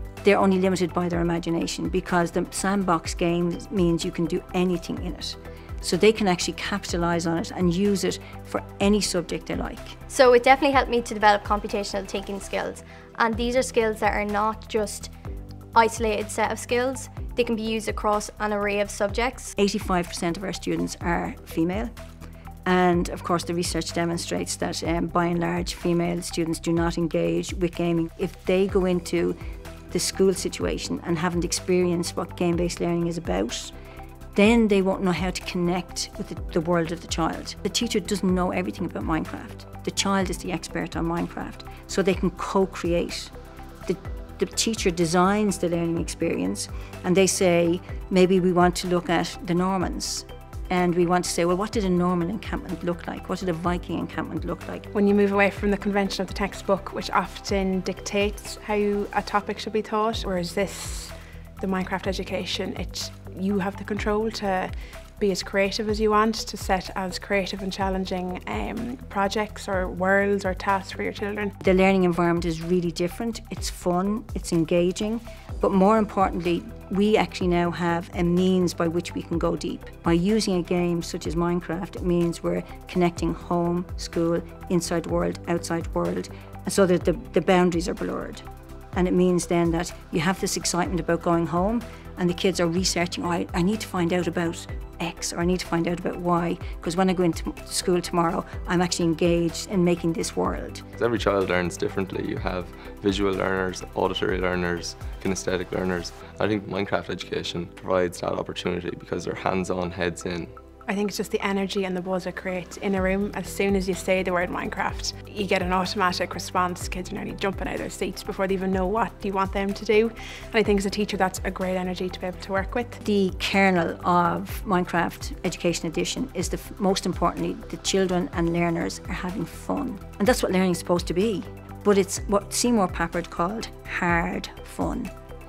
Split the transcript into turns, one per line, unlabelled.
they're only limited by their imagination because the sandbox game means you can do anything in it. So they can actually capitalise on it and use it for any subject they like.
So it definitely helped me to develop computational thinking skills. And these are skills that are not just isolated set of skills, they can be used across an array of subjects.
85% of our students are female. And of course, the research demonstrates that um, by and large, female students do not engage with gaming. If they go into the school situation and haven't experienced what game based learning is about, then they won't know how to connect with the, the, world of the child. The teacher doesn't know everything about Minecraft. The child is the expert on Minecraft, so they can co create. The, the teacher designs the learning experience and they say, maybe we want to look at the Normans and we want to say, well, what did a Norman encampment look like? What did a Viking encampment look like?
When you move away from the convention of the textbook, which often dictates how a topic should be taught, or is this the Minecraft education? It you have the control to be as creative as you want, to set as creative and challenging um, projects or worlds or tasks for your children.
The learning environment is really different. It's fun, it's engaging, but more importantly, we actually now have a means by which we can go deep. By using a game such as Minecraft, it means we're connecting home, school, inside world, outside world, so that the, the boundaries are blurred. And it means then that you have this excitement about going home and the kids are researching, oh, I, I need to find out about X or I need to find out about Y because when I go into school tomorrow, I'm actually engaged in making this world.
Every child learns differently. You have visual learners, auditory learners, kinesthetic learners. I think Minecraft education provides that opportunity because they're hands-on, heads in.
I think it's just the energy and the buzz it creates in a room. As soon as you say the word Minecraft, you get an automatic response. Kids are nearly jumping out of their seats before they even know what you want them to do. And I think as a teacher, that's a great energy to be able to work with.
The kernel of Minecraft Education Edition is the most importantly, the children and learners are having fun. And that's what learning is supposed to be. But it's what Seymour Papert called hard fun.